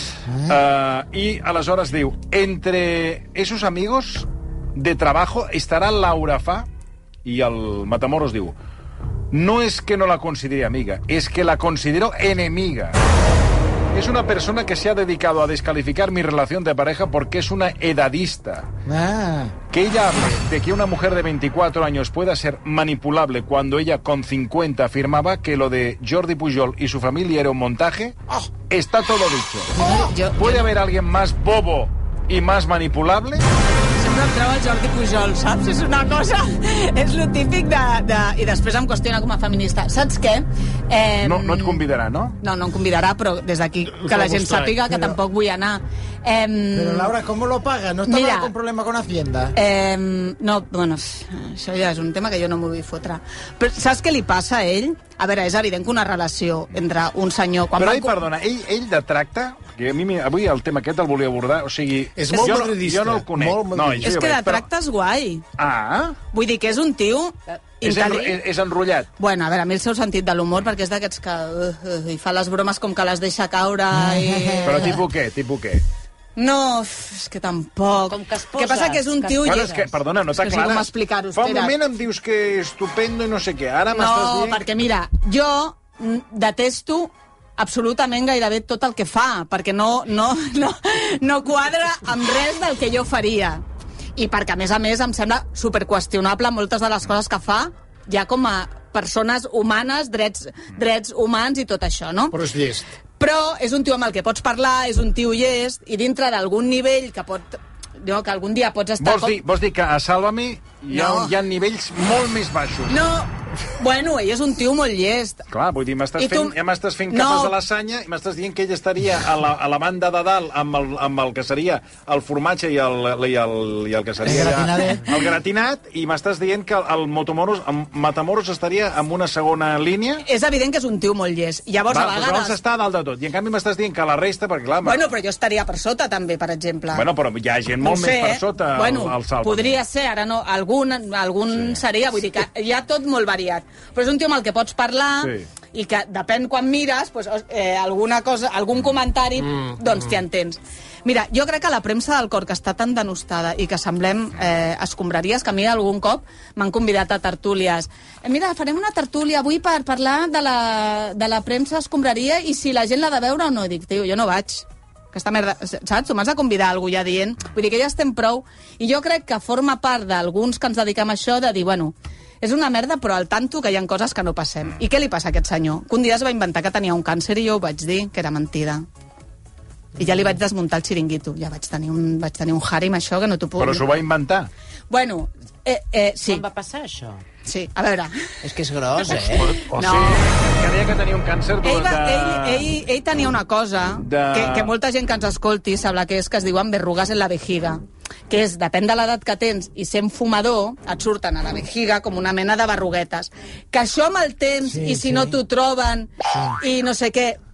Ah. Uh, I aleshores diu, entre esos amigos de trabajo estará Laura Fa, i el Matamoros diu, no es que no la considere amiga, es que la considero enemiga. Es una persona que se ha dedicado a descalificar mi relación de pareja porque es una edadista. Ah, Que ella hable de que una mujer de 24 años pueda ser manipulable cuando ella con 50 afirmaba que lo de Jordi Pujol y su familia era un montaje, está todo dicho. Jo, ¿Puede haber alguien más bobo y más manipulable? sempre em treu el Jordi Pujol, saps? És una cosa... És lo típic de, de... I després em qüestiona com a feminista. Saps què? Eh, No, no et convidarà, no? No, no em convidarà, però des d'aquí que la gent sàpiga que tampoc vull anar. Eh, pero Laura, ¿cómo lo paga? ¿No estaba Mira. con problema con Hacienda? Eh, no, bueno, això ja és un tema que jo no m'ho vull fotre. Però saps què li passa a ell? A veure, és evident que una relació entre un senyor... Quan Però van ell, co- perdona, ell, ell de tracte, que a mi m'hi- avui el tema aquest el volia abordar, o sigui... És molt jo, no- madridista, Jo no el conec. molt no, madridista. jo És ja que veig, de tracte és guai. Però... Ah, Vull dir que és un tio... és, enro intel·ligent. és, és enrotllat. Bueno, a veure, a mi el seu sentit de l'humor, perquè és d'aquests que... Uh, uh, i fa les bromes com que les deixa caure i... Però tipus què, tipus què? No, uf, és que tampoc. Com que es Què passa que és un poses, tio... que Bueno, i- és que, perdona, no És que sé t'aclares. com explicar-ho, Fa un espera't. moment em dius que estupendo i no sé què. Ara m'estàs No, dient... perquè mira, jo mm, detesto absolutament gairebé tot el que fa, perquè no, no, no, no quadra amb res del que jo faria. I perquè, a més a més, em sembla superqüestionable moltes de les coses que fa, ja com a persones humanes, drets, drets humans i tot això, no? Però és llest. Però és un tio amb el que pots parlar, és un tio llest, i dintre d'algun nivell que pot... No, que algun dia pots estar... Vols dir, vols dir que a Sálvame hi ha, No. no. hi ha nivells molt més baixos? No, bueno, ell és un tio molt llest. Clar, vull dir, m'estàs I tu- fent, ja m'estàs fent No. capes de la sanya i m'estàs dient que ell estaria a la, a la banda de dalt amb el, amb el que seria el formatge i el, i el, i el que seria... El gratinadet. El gratinat, i m'estàs dient que el Motomoros, el Matamoros estaria en una segona línia? És evident que és un tio molt llest. Llavors, a doncs llavors vegades... està a dalt de tot. I en canvi m'estàs dient que la resta, perquè clar... Bueno, però jo estaria per sota, també, per exemple. bueno, però hi ha gent molt ho sé, més per eh? sota al- bueno, al, Sálvame. Podria ser, ara no, algun, algun sí. seria, vull dir que hi ha tot molt variat. Però és un tio amb el que pots parlar Sí. i que depèn quan mires, doncs, os- eh, alguna cosa, Mm. algun comentari, doncs t'hi entens. Mira, jo crec que la premsa del cor, que està tan denostada i que semblem eh, escombraries, que a mi algun cop m'han convidat a tertúlies. Eh, mira, farem una tertúlia avui per parlar de la, de la premsa escombraria i si la gent l'ha de veure o no. I dic, tio, jo no vaig aquesta merda, saps? Tu m'has de convidar a algú ja dient. Vull dir que ja estem prou. I jo crec que forma part d'alguns que ens dediquem a això de dir, bueno, és una merda, però al tanto que hi ha coses que no passem. I què li passa a aquest senyor? Que un dia es va inventar que tenia un càncer i jo ho vaig dir, que era mentida. I ja li vaig desmuntar el xiringuito. Ja vaig tenir un, vaig tenir un harem, això, que no t'ho puc... Però s'ho va inventar. Bueno, eh, eh, sí, Quan va passar això? sí, a veure. És que és gros, eh? O no. sigui, creia que tenia un càncer doncs, de... Ell, va, ell, ell, ell tenia una cosa De- que, que molta gent que ens escolti sabrà que és que es diuen verrugues en la vejiga. que és, depèn de l'edat que tens, i sent fumador, et surten a la vejiga com una mena de barruguetes. Que això amb el temps, Sí, i si sí. no t'ho troben, i no sé què,